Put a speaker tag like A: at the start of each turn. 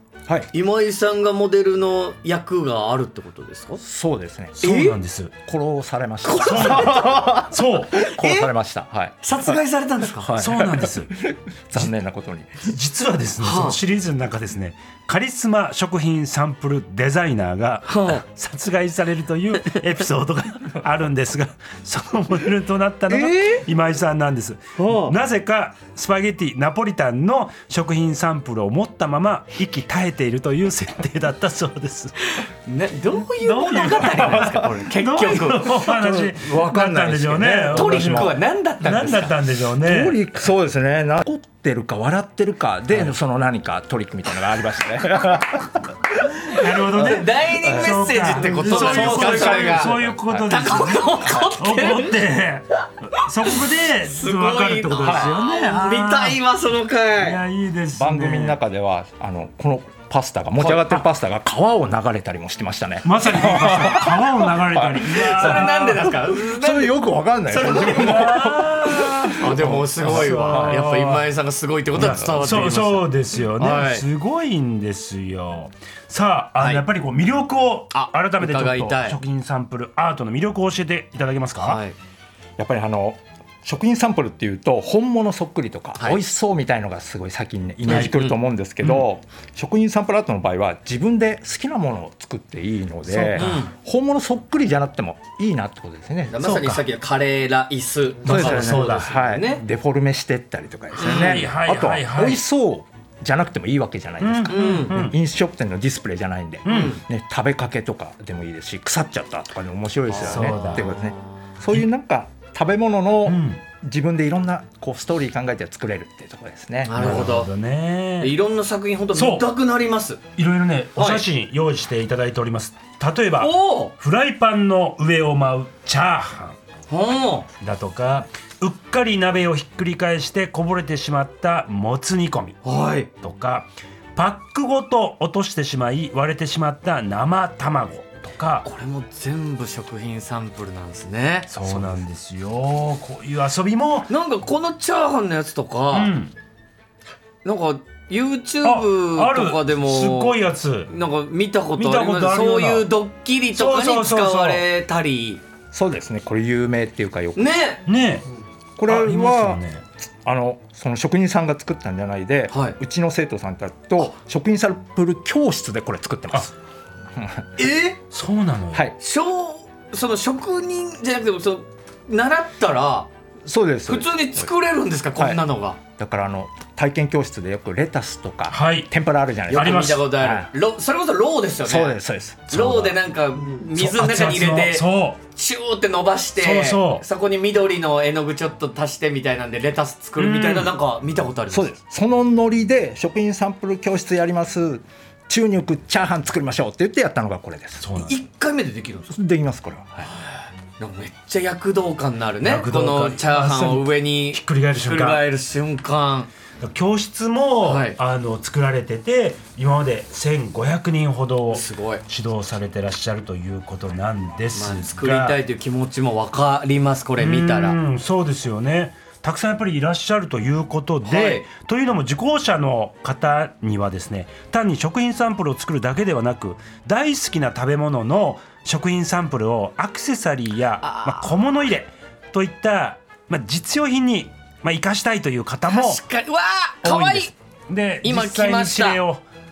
A: はい
B: 今井さんがモデルの役があるってことですか
A: そうですね
C: そうな んです
A: 殺されまし
C: そう
A: た
C: なんですそう
A: 殺されましたはい
B: 殺害されたんですか、
C: そうなんです
A: 残念なことに
C: 実はですね、
B: はあ
C: そのシリーズの中ですねカリスマ食品サンプルデザイナーが、
B: はあ
C: 殺害される というエピソードがあるんですがそのモデルとなったのが今井さんなんです、
B: はあ
C: なぜかスパゲティナポリタンの食品サンプルを持ったまま息絶えているという設定だったそうです
B: ね、どういう物語なんですかこれ結
C: どういう
B: 局
C: お話
A: わかん
C: だった
A: ない
C: ん
A: で
C: ですしょ
A: よ
C: う
A: ね
C: ね
B: トリックは何だったんで
C: 何
B: すか
C: だったんでしょう
A: ト
C: ね
A: リックそうですねな怒ってるか笑ってるかで、その何かトリックみたいなのがありましたね
C: なるほどね
B: ダイニングメッセージってこと
C: そう
B: なんです
C: か
B: かそ
C: そう
B: れ
C: いうこ
B: が
C: とそういうことです
B: 高岡怒ってる
C: 怒ってそこで
B: ご
C: す
B: い
C: 分かるってことですよね
B: あー見たいわその
C: い
B: 回
C: やいいですね
A: 番組の中ではあのこのパスタが持ち上がってるパスタが川を流れたりもしてましたね
C: まさに川を流れたり
B: それなんでなんですか
A: それよくわかんないです
B: あでもすごいわやっぱ今井さんがすごいってことは伝わってき
C: そ
B: ま
C: う
B: した
C: そうですよね、
B: はい
C: すごいんですよさああの、
B: はい
C: やっぱりこう魅力を
B: あ
C: 改めてちょ
B: 伺
C: っ
B: い
C: と
B: たい
C: 食品サンプルアートの魅力を教えていただけますか、
B: はい
A: やっぱりあの食品サンプルっていうと本物そっくりとか
B: はい
A: 美味しそうみたいのがすごい先にねイメージくると思うんですけど食品サンプルアートの場合は自分で好きなものを作っていいので
B: そうか
A: 本物そっくりじゃなくてもいいなってことですね。
B: まさにさっきのカレーライスと
A: そう
B: か
A: ですよ
B: も
A: ね
B: そうです
A: は
B: よ
A: い
B: ね
A: デフォルメしてったりとかですよ
C: はい
A: ね。
C: はい
A: あと
C: はいはい
A: は美味しそうじゃなくてもいいわけじゃないですか
B: う。ん
C: ん
A: 飲食店のディスプレイじゃないんで、
C: ん
A: ね、食べかけとかでもいいですし腐っちゃったとかでも面白いですよ
C: あそう
A: ね
C: だ
A: っていうことですねそういうなんか食べ物の
C: ん
A: 自分でいろんなこうストーリー考えて作れるっていうところですね。
B: なるほ
C: な
B: ど
C: るほどね
B: いろんな作品本当
C: そう
B: 見たくなります
C: いろいろねお
B: はい
C: 写真用意していただいております例えば
B: おお
C: フライパンの上を舞うチャーハン
B: ほ
C: だとかうっかり鍋をひっくり返してこぼれてしまったもつ煮込み
B: うはい
C: とかパックごと落としてしまい割れてしまった生卵とか
B: これも全部食品サンプルなんですね
C: そうなんですよこういう遊びも、
B: なんかこのチャーハンのやつと
C: う
B: か、
C: ん、
B: なんか
C: ああ
B: YouTube
C: る
B: とかでも
C: すっごいやつ
B: なんか見たことありま
C: 見
B: す
C: たことあるよ
B: そう
C: うな
B: いうドッキリとかに使
C: そうそうそうそう
B: われたり
A: そうですねこれ有名っていうかよく
B: ね
C: ね
A: これ
C: ありますよ
A: は
C: ね
A: つあのその職人さんが作ったんじゃないで、
B: はいう
A: ちの生徒さんたちと職員サンプル教室でこれ作ってます。
B: え
C: そうなのよ、
A: はい、
B: 小その職人じゃなくてもその習ったら
A: そうです。そう
B: 普
A: です
B: 通に作れるんですかこんなのが、
A: だからあの体験教室でよくレタスとか、
C: はい
A: 天ぷらあるじゃない
B: よ
A: で
B: く
C: あり
A: すか。
C: ま
B: 見
C: す
B: たことある
A: は
B: ろそれこそローですよね
A: そうですそうです。
B: ローでなんか水の中に入れて
C: そう熱々の
B: チューって伸ばして
C: そうそう
B: こに緑の絵の具ちょっと足してみたいなんでレタス作るみたいな
C: うん
B: なんか見たことあります
A: そうです。そのノリで職員サンプル教室やります。中肉チャーハン作りましょうって言ってやったのがこれです。
C: そうそうなんです
B: 1回目でできるんですか
A: できますこれは。はい
B: なんかめっちゃ躍動感のあるね
C: 躍
B: こ
C: 動感
B: のチャーハンを上に
C: ひっくり返る
B: ひっ
C: 瞬
B: くり
C: 間
B: 返る瞬間
C: 教室も、
B: はい
C: あの作られてて今まで1500人ほど
B: すごい
C: 指導されてらっしゃるということなんですが、
B: まあ、作りたいという気持ちも分かりますこれ見たら
C: うんそうですよねたくさんやっぱりいらっしゃるということで、
B: はい
C: というのも受講者の方にはですね単に食品サンプルを作るだけではなく大好きな食べ物の食品サンプルをアクセサリーや
B: あー
C: まあ、小物入れといった、まあ、実用品に、まあ、生かしたいという方も
B: 確かにうわあか
C: 多い
B: わ
C: ん
B: い
C: で
B: い
C: すで
B: 今
C: 実際
B: 来ま
C: に
B: した
C: 指令を